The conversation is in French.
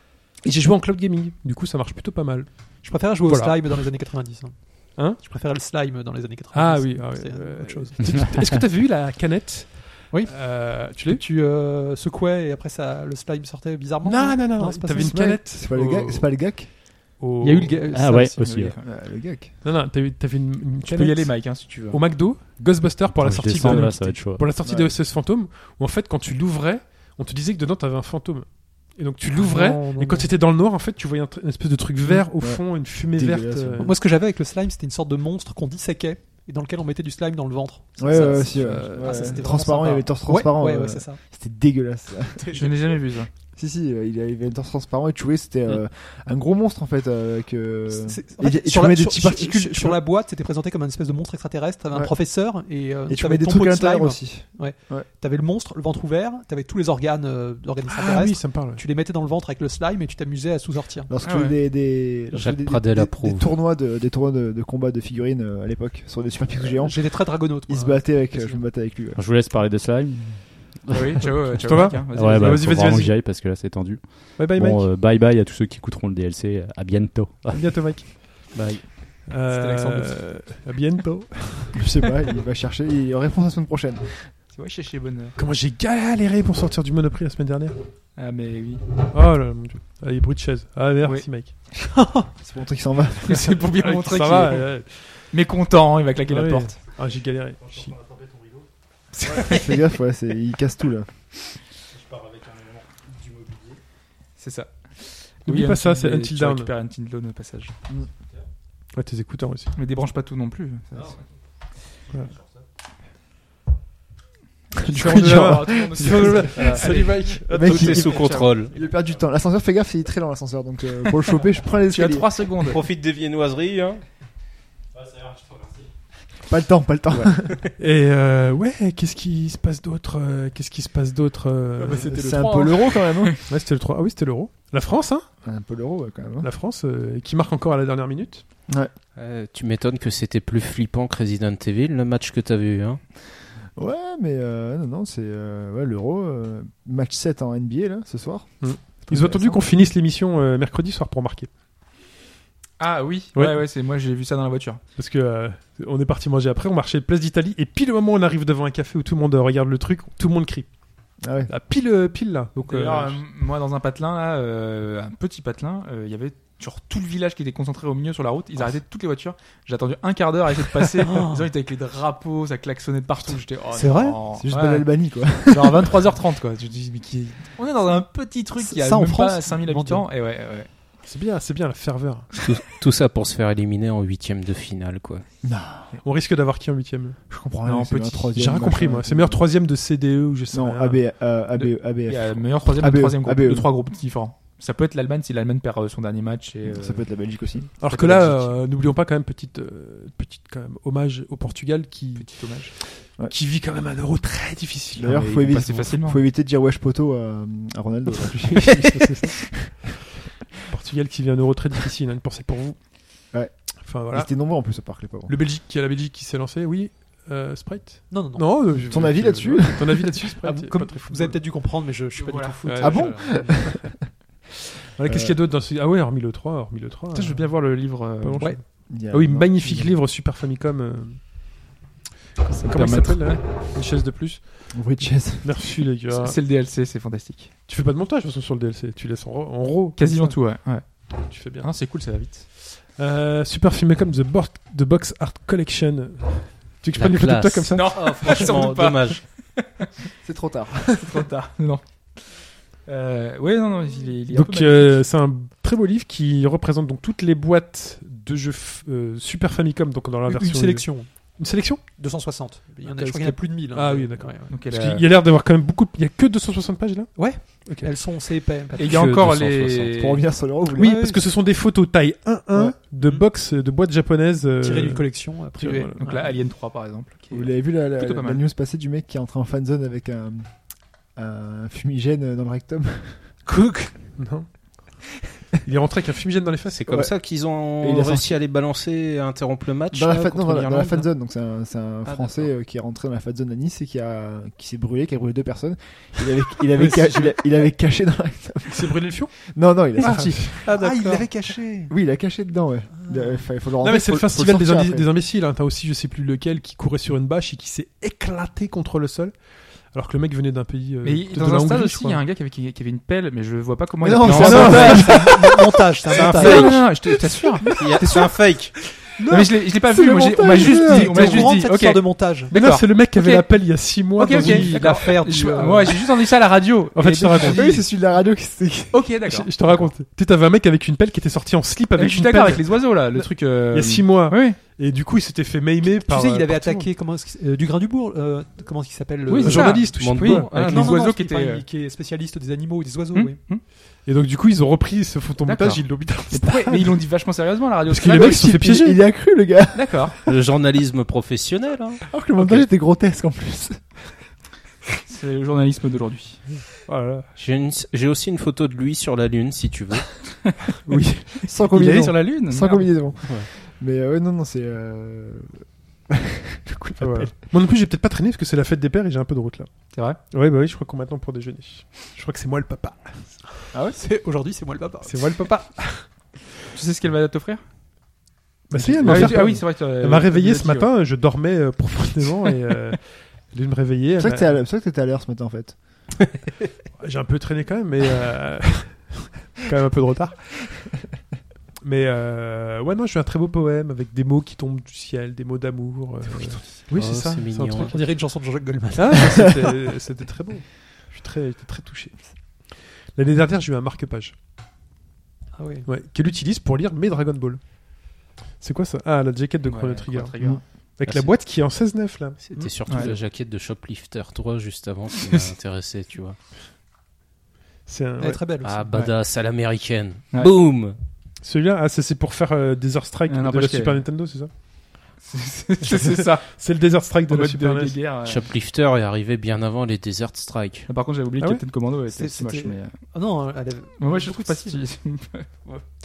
Et j'ai joué en cloud gaming. Du coup ça marche plutôt pas mal. Je préfère jouer Voilà. au slime dans les années 90. Hein. Hein Je préfère le slime dans les années 90. Ah oui, ah oui, C'est, euh, euh, autre chose. Est-ce que t'as vu la canette Oui. Euh, tu Que l'as eu tu euh, secouais et après ça, le slime sortait bizarrement. Non, non, non, non. c'est pas T'avais ça. une canette. C'est pas le au- gag C'est pas le gag au- Il y a eu le ga- Ah ça ouais, aussi. aussi. ouais. Euh, Le gag. Non, non, t'avais t'avais une, une Tu canette. peux y aller, Mike, hein, si tu veux. Au McDo, Ghostbuster pour la Je sortie descends, de là, ça va être chaud. pour la sortie Ouais. de SS Fantôme, où en fait quand tu l'ouvrais, on te disait que dedans t'avais un fantôme. Et donc tu l'ouvrais. Non, non, Et quand non. c'était dans le noir, en fait, tu voyais un tr- une espèce de truc vert au Ouais. fond, une fumée Dégueulasse, verte. euh, ouais. Moi, ce que j'avais avec le slime, c'était une sorte de monstre qu'on disséquait et dans lequel on mettait du slime dans le ventre. Ça, Ouais, ça, ouais, ça, aussi, ouais. euh, Ouais, ah, ça, c'était vraiment Transparent, il y sympa. avait le torse transparent. Ouais, ouais, euh, ouais, c'est ça. C'était dégueulasse. ça. Je n'ai jamais vu ça. Si, si, euh, il avait une torse transparent et tu vois, c'était euh, un gros monstre en fait. euh, avec, euh, C'est- c'est- en et fait, tu sur mets la- des sur- petits sur- particules, sur- tu Sur vois. la boîte, c'était présenté comme une espèce de monstre extraterrestre. T'avais un Ouais. professeur et, euh, Et tu t'avais mets des ton trucs pot à de l'intérieur slime. aussi. T'avais le monstre, le ventre ouvert, t'avais tous les organes euh, d'organes Ah oui, extraterrestres. ça me parle. Tu les mettais dans le ventre avec le slime et tu t'amusais à sous-sortir. Lorsque Ah ouais. des, des, lorsque Jacques des- des- Pradel des- approuve. des tournois de, des tournois de, de combat de figurines euh, à l'époque sur des super pixels géants, J'étais très dragonaute. il moi. se battait avec, Qu'est-ce euh, je me battais avec lui. ouais. Je vous laisse parler de slime. Ah oui, ciao, euh, ciao, Ça va Mike, hein, vas-y, ouais, vas-y. bah, vas-y, faut vas-y, vraiment vas-y. que j'y aille parce que là, c'est tendu. Bye bye, bon, Mike. euh, bye bye à tous ceux qui écouteront le DLC. À bientôt. À bientôt, Mike. Bye. Euh, l'accent à bientôt. Je sais pas, il va chercher, il répond la semaine prochaine. Tu vois, chez chez Bonheur. Comment j'ai galéré pour sortir du Monoprix la semaine dernière. Ah, mais oui. Oh là là, mon dieu. Ah, les bruits de chaise. Ah, merci, Mike. C'est pour montrer qu'il s'en va. C'est pour bien Ah, montrer ça qu'il va. est euh, mécontent, il va claquer Ah la oui. porte. Ah, j'ai galéré. Chi- Fais gaffe, ouais, c'est- il casse tout là. C'est ça. N'oublie Oui, pas ça, c'est mais Until tu Dawn. récupères Until Dawn au passage. Ouais, tes écouteurs aussi. Mais débranche pas tout non plus. Ça, c'est- Du sors coup, de il là-bas. genre, Salut, Mike. le mec, Tout il, est sous il, contrôle. il perd du temps. L'ascenseur, fais gaffe, il est très lent l'ascenseur, donc euh, pour le choper, je prends les Tu as escaliers. 3 secondes. Profite des viennoiseries, hein. Pas le temps, pas le temps. Et euh, ouais, qu'est-ce qui se passe d'autre euh, Qu'est-ce qui se passe d'autre euh, c'est un peu l'euro quand même. hein. Ouais, c'était le 3. Ah oui, c'était l'euro. La France, hein un peu l'euro ouais, quand même. hein. La France, euh, qui marque encore à la dernière minute. Euh, tu m'étonnes que c'était plus flippant que Resident Evil, le match que t'as vu, hein. Ouais, mais euh, non, non, c'est euh, ouais, l'euro. euh, match 7 en NBA là, ce soir. Mm. Ils C'est ont attendu intéressant. qu'on finisse l'émission euh, mercredi soir pour marquer. Ah oui, Ouais. ouais, ouais, c'est moi j'ai vu ça dans la voiture. Parce que euh, on est parti manger après, on marchait place d'Italie, et pile au moment où on arrive devant un café où tout le monde euh, regarde le truc, tout le monde crie. Ah ouais. Ah, pile, euh, pile là. Donc, euh, D'ailleurs, euh, moi dans un patelin là, euh, un petit patelin, euh, il y avait genre tout le village qui était concentré au milieu sur la route. Ils arrêtaient toutes les voitures. J'ai attendu un quart d'heure à essayer de passer. Ils ont été avec les drapeaux, ça klaxonnait de partout. J'étais. oh C'est non. vrai C'est juste Ouais. pas l'Albanie quoi. Genre à 23h30 quoi. Je dis, mais qui... On est dans un petit truc qui a Ça, en même pas France, 5000 mon habitants. Et ouais, ouais. c'est bien, c'est bien la ferveur. Tout ça pour se faire éliminer en huitième de finale, quoi. On risque d'avoir qui en huitième Je comprends Non, rien. c'est petit. un troisième, J'ai rien machin, compris moi. C'est meilleur troisième de CDE ou je sais Non, rien. AB, euh, AB, Il y ABF. a le meilleur troisième et ABE, troisième groupe. ABE. De trois groupes différents. Ça peut être l'Allemagne si l'Allemagne perd euh, son dernier match. Et, euh, Ça peut être la Belgique aussi. Alors c'est que là, logique. euh, n'oublions pas quand même petite, euh, petite quand même hommage au Portugal qui, petit hommage. qui vit quand même un euro très difficile. D'ailleurs, mais faut ils vont éviter, passer facilement. faut éviter de dire wesh poto à, à Ronaldo. Portugal qui vit un euro très difficile. Hein, une pensée pour vous. Ouais. Enfin Ils voilà. étaient nombreux en plus au parc les pauvres. Le Belgique qui a la Belgique qui s'est lancée, oui. Euh, Sprite. Non, non, non. Non. euh, je- Ton avis je- là-dessus Ton avis là-dessus, Sprite. Ah, vous, c'est comme- pas très vous avez football. peut-être dû comprendre, mais je, je suis pas Voilà. du tout foot. Ouais, Je- Ah bon je- Voilà, Qu'est-ce qu'il y a d'autre dans ce... Ah ouais, hormis le 3, hormis le 3. Putain, je euh, veux bien voir le livre. euh, pas grand-chose. ouais. Il y a- Ah oui, non, magnifique il- livre Super Famicom. euh, Comment il permettre. s'appelle là Une chaise de plus. Ouvrier de chaise. Merci les c'est- gars. C'est le DLC, c'est fantastique. Tu fais pas de montage de toute façon, sur le DLC, tu laisses en, ro- en raw. Quasiment tout, ouais. ouais. Tu fais bien. Ah non, c'est cool, ça va vite. Euh, super filmé comme The, Bo- The Box Art Collection. Tu veux que je La prenne une photo de toi classe. comme ça Non, Ah, franchement, Surtout pas. dommage. C'est trop tard. c'est trop tard. Non. Euh, ouais, non, non, il est, il est un peu Donc mal- euh, c'est un très beau livre qui représente donc toutes les boîtes de jeux f- euh, Super Famicom donc dans la Une, version sélection. Une sélection 260. Il y en a, Ok, je crois qu'il y en a plus de 1000. hein. Ah oui, d'accord. ouais. Donc, elle Parce a- qu'il y a l'air d'avoir quand même beaucoup il y a que 260 pages là Ok. Elles sont c'est épais. Et il y a Que encore 260. les. Pour revenir sur l'euro, vous Oui, voulez- parce que ce sont des photos taille 1-1 Ouais. de Mhm. box de boîtes japonaises euh, Tirées d'une collection. a priori. Tiré. Voilà. Donc là, Alien 3 par exemple. qui est- Vous l'avez vu la, la- Plutôt pas la mal. news passée du mec qui est entré en fanzone avec un, un fumigène dans le rectum. Non. Il est rentré avec un fumigène dans les fesses. C'est comme Ouais. ça qu'ils Et il ont est réussi à les balancer, à interrompre le match. Dans la, là, fan- contre non, dans la- dans la l'Irlande. fanzone, donc c'est un, c'est un Ah, Français d'accord. euh, qui est rentré dans la fanzone à Nice et qui, a, qui s'est brûlé, qui a brûlé deux personnes. Il avait, il avait, ca- il a- il avait caché dans le rectum. Il s'est brûlé le fion Non, non, il a Ah. sorti. Ah, il l'avait caché. Oui, il a caché dedans, ouais. Il a- fa- faut le Non, rentrer, mais c'est faut- le faut festival des, sortir imbi- après. des imbéciles. hein. T'as aussi, je sais plus lequel, qui courait sur une bâche et qui s'est éclaté contre le sol. Alors que le mec venait d'un pays. euh, Mais peut-être de dans la un stade Hongrie, je aussi, il y a crois. un gars qui avait, qui qui avait une pelle, mais je vois pas comment Mais il a non, pu- c'est un non, montage. montage, c'est Ah, un montage. non, non, non, je te- je t'assure. Il y a- C'est un fake. Non, mais je l'ai je l'ai pas C'est vu. le moi, j'ai- on m'a montage, juste ouais. dit. On T'es m'a au courant de juste dit. cette Ok. histoire de montage Mais non, D'accord. c'est le mec qui avait Ok. la pelle il y a 6 mois. Ok, dans ok. une- D'accord. L'affaire Je- du. euh, Moi, j'ai juste entendu ça à la radio. En fait, Et je te donc, raconte. me Oui, suis c'est celui de la radio qui s'était. dit, Ok, Je, d'accord. je te raconte. Tu t'avais un mec avec une pelle qui était sorti en slip Mais avec Je suis une d'accord pelle avec les oiseaux là, le truc. euh, il y a 6 mois. Oui. Et du coup, il s'était fait maimer Tu par. sais, il euh, avait par tout le monde. attaqué comment est-ce que- euh, du grain du bourg. euh, Comment est-ce qu'il s'appelle le- Oui, Un c'est ça. journaliste, ou je sais Monde pas. Oui, Oui, avec Non, les non, oiseaux non, qui qui paraît, étaient. euh, qui est spécialiste des animaux et des oiseaux. Hum, oui. hum. Et donc, du coup, ils ont repris ce photomontage, D'accord. ils l'ont mis dans le Et pourquoi- Mais ils l'ont dit vachement sérieusement à la radio. Parce que les mecs se sont fait Il, piéger. il a cru, le gars. D'accord. Le journalisme professionnel. hein. Alors que le montage était grotesque en plus. C'est le journalisme d'aujourd'hui. Voilà. J'ai une- j'ai aussi une photo de lui sur la lune, si tu veux. Oui. Sans Il allait combinaison. sur la lune. Sans merde. combinaison. Mais euh, ouais, non, non, c'est. euh, le coup de la Voilà. pelle. Moi non plus, j'ai peut-être pas traîné parce que c'est la fête des pères et j'ai un peu de route là. C'est vrai. Ouais, bah oui, je crois qu'on m'attend pour déjeuner. Je crois que c'est moi le papa. C'est- Aujourd'hui, c'est moi le papa. C'est moi le papa. Tu sais ce qu'elle va t'offrir Bah si, elle Ah m'a oui, fait- tu- ah oui, c'est vrai. que, euh, elle m'a réveillé tu l'as ce dit, matin, je dormais euh, profondément et euh, elle est me réveiller. C'est elle vrai m'a- que t'es à l'heure- c'est vrai que t'étais à l'heure ce matin en fait. J'ai un peu traîné quand même, mais euh, quand même un peu de retard. Mais euh, ouais, non, je suis un très beau poème avec des mots qui tombent du ciel, des mots d'amour. euh, Oui, Oh, c'est ça. c'est c'est un mignon. truc. On dirait une chanson de Jean-Jacques Goldman. Ah, mais c'était- c'était très beau. Je suis très, j'étais très touché. L'année dernière, j'ai eu un marque-page Ah oui. ouais, qu'elle utilise pour lire mes Dragon Ball. C'est quoi ça Ah, la jaquette de ouais. Chrono Ouais, Trigger. Chrono Trigger. Avec Ah, la c'est- boîte qui est en 16-9 là. C'était surtout Ouais. la jaquette de Shoplifter 3 juste avant qui m'a intéressé, tu vois. C'est un- Elle ouais. est très belle aussi. Ah, badass à l'américaine. Ouais. Boom Celui-là, ah, ça, c'est pour faire euh, Desert Strike Un de la empêche qu'elle- Super Nintendo, c'est ça C'est c'est ça. C'est le Desert Strike de En la mode Super E de NES. guerre, euh. Shoplifter est arrivé bien avant les Desert Strike. Ah, Par contre, j'avais oublié Ah que ouais Captain Commando était C'est- smash. c'était- Mais euh, Ah non, elle avait- mais moi, je le trouve pas Stylé. stylé.